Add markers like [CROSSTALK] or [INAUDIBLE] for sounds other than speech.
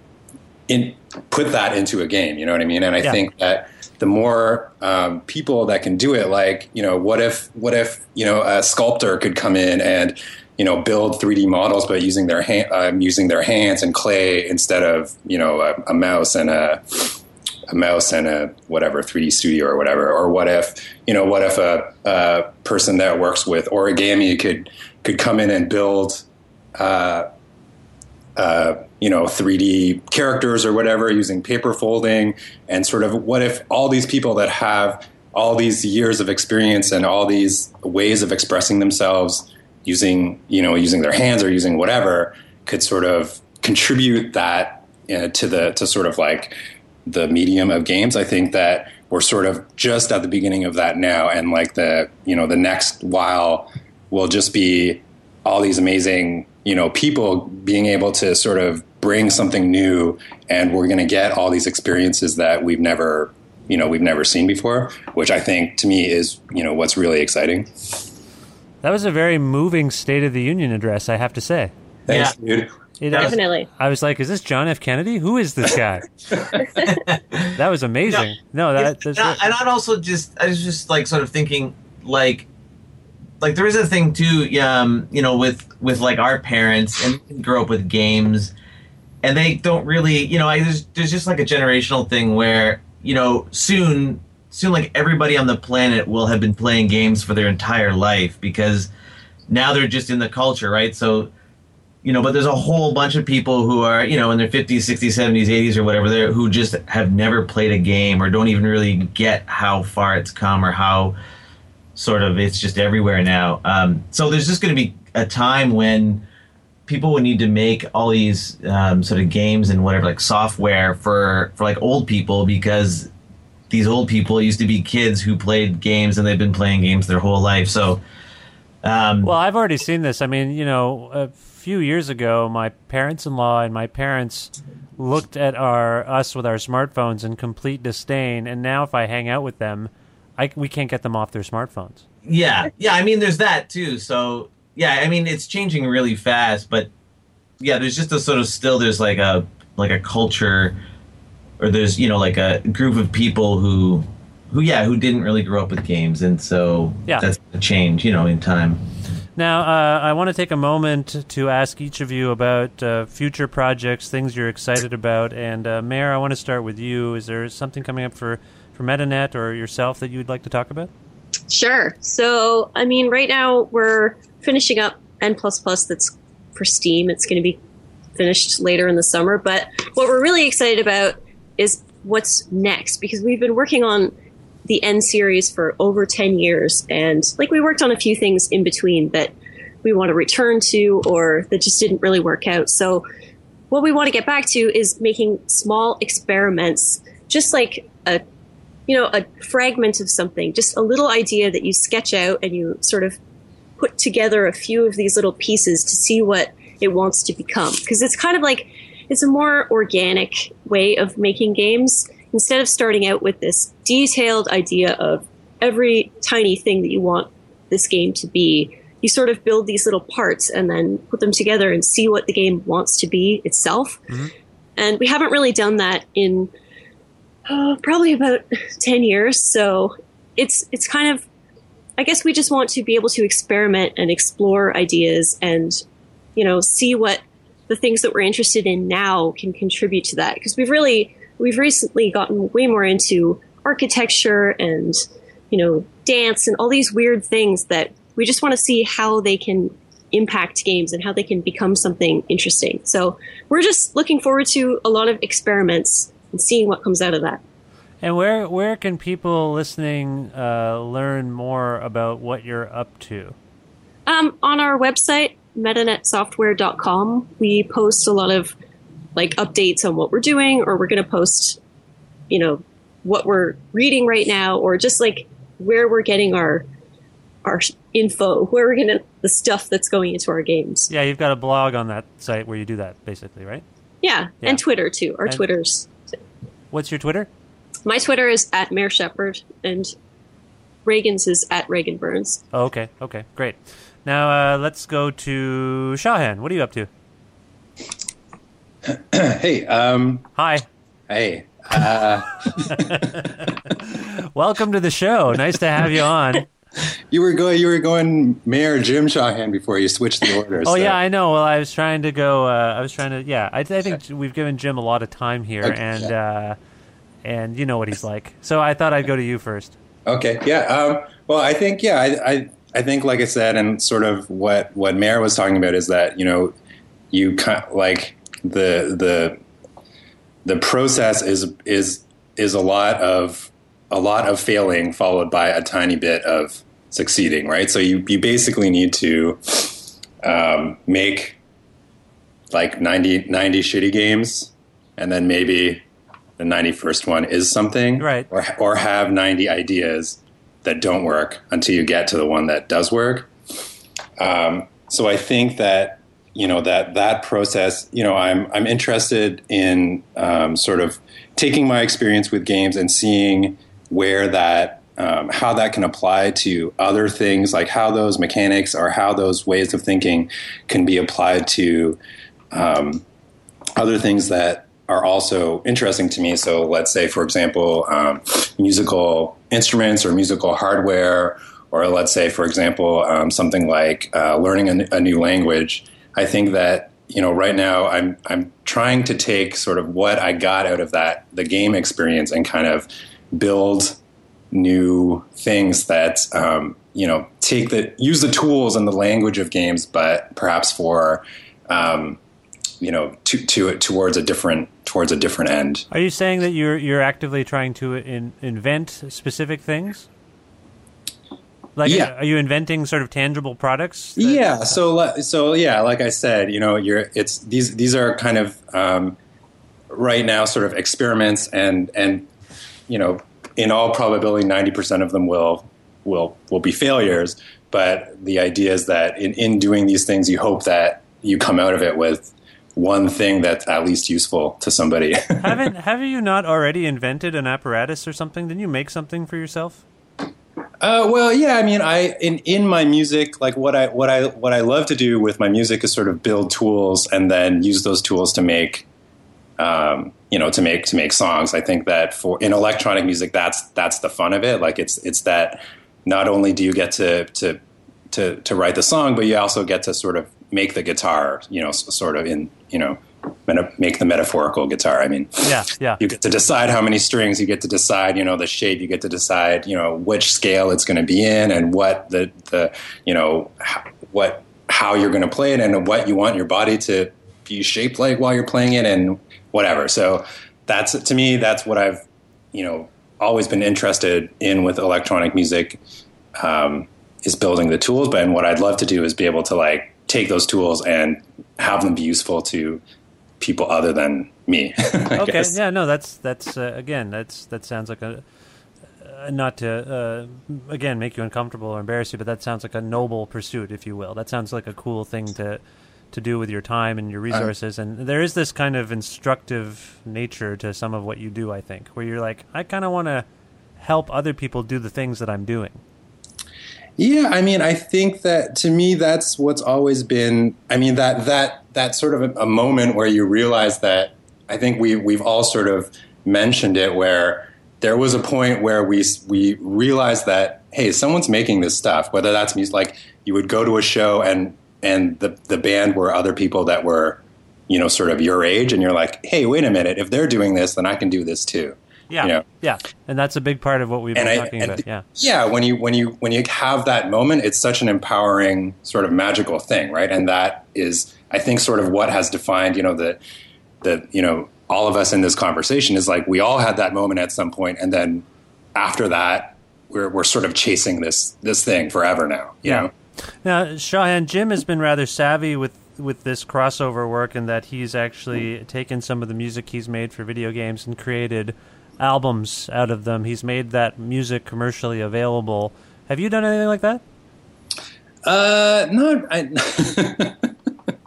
in, put that into a game. You know what I mean? And I Yeah. think that the more um, people that can do it, like you know, what if what if you know a sculptor could come in and you know build 3D models, but using their hand, um, using their hands and clay instead of you know a, a mouse and a a mouse and a whatever 3D studio or whatever. Or what if you know what if a, a person that works with origami could could come in and build uh, uh, you know 3D characters or whatever using paper folding and sort of what if all these people that have all these years of experience and all these ways of expressing themselves using you know using their hands or using whatever could sort of contribute that uh, to the to sort of like the medium of games i think that we're sort of just at the beginning of that now and like the you know the next while will just be all these amazing you know people being able to sort of bring something new and we're going to get all these experiences that we've never you know we've never seen before which i think to me is you know what's really exciting That was a very moving State of the Union address, I have to say. Thanks, dude. It- I was- Definitely. I was like, "Is this John F. Kennedy? Who is this guy?" [LAUGHS] that was amazing. No, that that's and, I, and I'd also just I was just like sort of thinking like like there is a thing too um you know with with like our parents and we grew up with games and they don't really you know I, there's there's just like a generational thing where you know soon soon like everybody on the planet will have been playing games for their entire life because now they're just in the culture right so you know, but there's a whole bunch of people who are, you know, in their 50s, 60s, 70s, 80s, or whatever, there who just have never played a game or don't even really get how far it's come or how sort of it's just everywhere now. Um, so there's just going to be a time when people would need to make all these um, sort of games and whatever, like software for for like old people because these old people used to be kids who played games and they've been playing games their whole life. So. Um, Well, I've already seen this. I mean, you know, a few years ago, my parents-in-law and my parents looked at our us with our smartphones in complete disdain, and now if I hang out with them, I, we can't get them off their smartphones. Yeah, yeah. I mean, there's that too. So yeah, I mean, it's changing really fast, but yeah, there's just a sort of still there's like a like a culture, or there's you know like a group of people who who yeah who didn't really grow up with games, and so Yeah. that's a change you know in time. Now, uh, I want to take a moment to ask each of you about uh, future projects, things you're excited about. And uh, Mare, I want to start with you. Is there something coming up for for MetaNet or yourself that you'd like to talk about? Sure. So, I mean, right now we're finishing up N plus that's for Steam. It's going to be finished later in the summer. But what we're really excited about is what's next because we've been working on the N series for over 10 years. And like we worked on a few things in between that we want to return to or that just didn't really work out. So, what we want to get back to is making small experiments, just like a you know, a fragment of something, just a little idea that you sketch out and you sort of put together a few of these little pieces to see what it wants to become. Because it's kind of like, it's a more organic way of making games. Instead of starting out with this detailed idea of every tiny thing that you want this game to be, you sort of build these little parts and then put them together and see what the game wants to be itself. And we haven't really done that in uh, probably about 10 years. So it's it's kind of i guess we just want to be able to experiment and explore ideas and you know see what the things that we're interested in now can contribute to that. Because we've really we've recently gotten way more into architecture and you know dance and all these weird things that we just want to see how they can impact games and how they can become something interesting so we're just looking forward to a lot of experiments and seeing what comes out of that And where where can people listening uh, learn more about what you're up to? Um, on our website, metanetsoftware.com, we post a lot of like updates on what we're doing, or we're going to post, you know, what we're reading right now, or just like where we're getting our our info, where we're getting the stuff that's going into our games. Yeah, you've got a blog on that site where you do that, basically, right? Yeah, Yeah. and Twitter too. Our And- Twitters. What's your Twitter? My Twitter is at Mare Sheppard, and Raigan's is at Raigan Burns. Oh, okay, okay, great. Now uh, let's go to Shaw-Han. What are you up to? [CLEARS THROAT] hey, um, Hi. hey. Uh, [LAUGHS] Welcome to the show. Nice to have you on. [LAUGHS] you were going. You were going Mare Jim Shaw-Han before you switched the order. Oh so- yeah, I know. Well, I was trying to go. Uh, I was trying to. Yeah, I, I think we've given Jim a lot of time here, Okay, and uh, and you know what he's like. So I thought I'd go to you first. Okay. Yeah. Um, well, I think yeah. I, I I think like I said, and sort of what what Mare was talking about is that you know you kind of like the the the process is is is a lot of a lot of failing followed by a tiny bit of succeeding, right? So you you basically need to um, make like 90, 90 shitty games, and then maybe the ninety first one is something, Right. Or or have ninety ideas that don't work until you get to the one that does work. Um, so I think that you know that that process. You know, I'm I'm interested in um, sort of taking my experience with games and seeing where that um, how that can apply to other things, like how those mechanics or how those ways of thinking can be applied to um, other things that are also interesting to me. So, let's say, for example, um, musical instruments or musical hardware, or let's say, for example, um, something like uh, learning a new language. I think that you know right now I'm I'm trying to take sort of what I got out of that the game experience and kind of build new things that um, you know take the use the tools and the language of games, but perhaps for um, you know to, to towards a different towards a different end. Are you saying that you're you're actively trying to in, invent specific things? Like, Yeah. are you inventing sort of tangible products? that- Yeah. So so yeah, like I said, you know, you're it's these these are kind of um, right now sort of experiments and and you know in all probability ninety percent of them will will will be failures. But the idea is that in in doing these things, you hope that you come out of it with one thing that's at least useful to somebody. [LAUGHS] Haven't have you not already invented an apparatus or something? Didn't you make something for yourself? Uh, well, yeah. I mean, I in in my music, like what I what I what I love to do with my music is sort of build tools and then use those tools to make, um, you know, to make to make songs. I think that for in electronic music, that's that's the fun of it. Like it's it's that not only do you get to to to to write the song, but you also get to sort of make the guitar, you know, sort of in you know, meta- make the metaphorical guitar. I mean, Yeah, yeah. you get to decide how many strings you get to decide you know the shape you get to decide you know which scale it's going to be in and what the the you know what how you're going to play it and what you want your body to be shaped like while you're playing it and whatever so that's to me that's what i've you know always been interested in with electronic music um, is building the tools but what i'd love to do is be able to like take those tools and have them be useful to people other than me [LAUGHS] okay, guess. yeah, no, that's that's uh, again, that's that sounds like a uh, not to uh, again make you uncomfortable or embarrass you, but that sounds like a noble pursuit, if you will. That sounds like a cool thing to to do with your time and your resources. and there is this kind of instructive nature to some of what you do. I think, where you're like, I kind of want to help other people do the things that I'm doing. Yeah, I mean, I think that to me, that's what's always been. I mean, that that that sort of a, a moment where you realize that. I think we we've all sort of mentioned it, where there was a point where we we realized that hey, someone's making this stuff. Whether that's music, like you would go to a show and and the the band were other people that were, you know, sort of your age, and you're like, hey, wait a minute, if they're doing this, then I can do this too. Yeah, You know? yeah, and that's a big part of what we've And been I- talking about. the- Yeah, yeah when you when you when you have that moment it's such an empowering sort of magical thing right and that is i think sort of what has defined you know the the you know all of us in this conversation is like we all had that moment at some point and then after that we're we're sort of chasing this this thing forever now you Yeah. know Now, Shaw-Han, Jim has been rather savvy with with this crossover work and that he's actually hmm. taken some of the music he's made for video games and created albums out of them. He's made that music commercially available. Have you done anything like that? Uh, not I,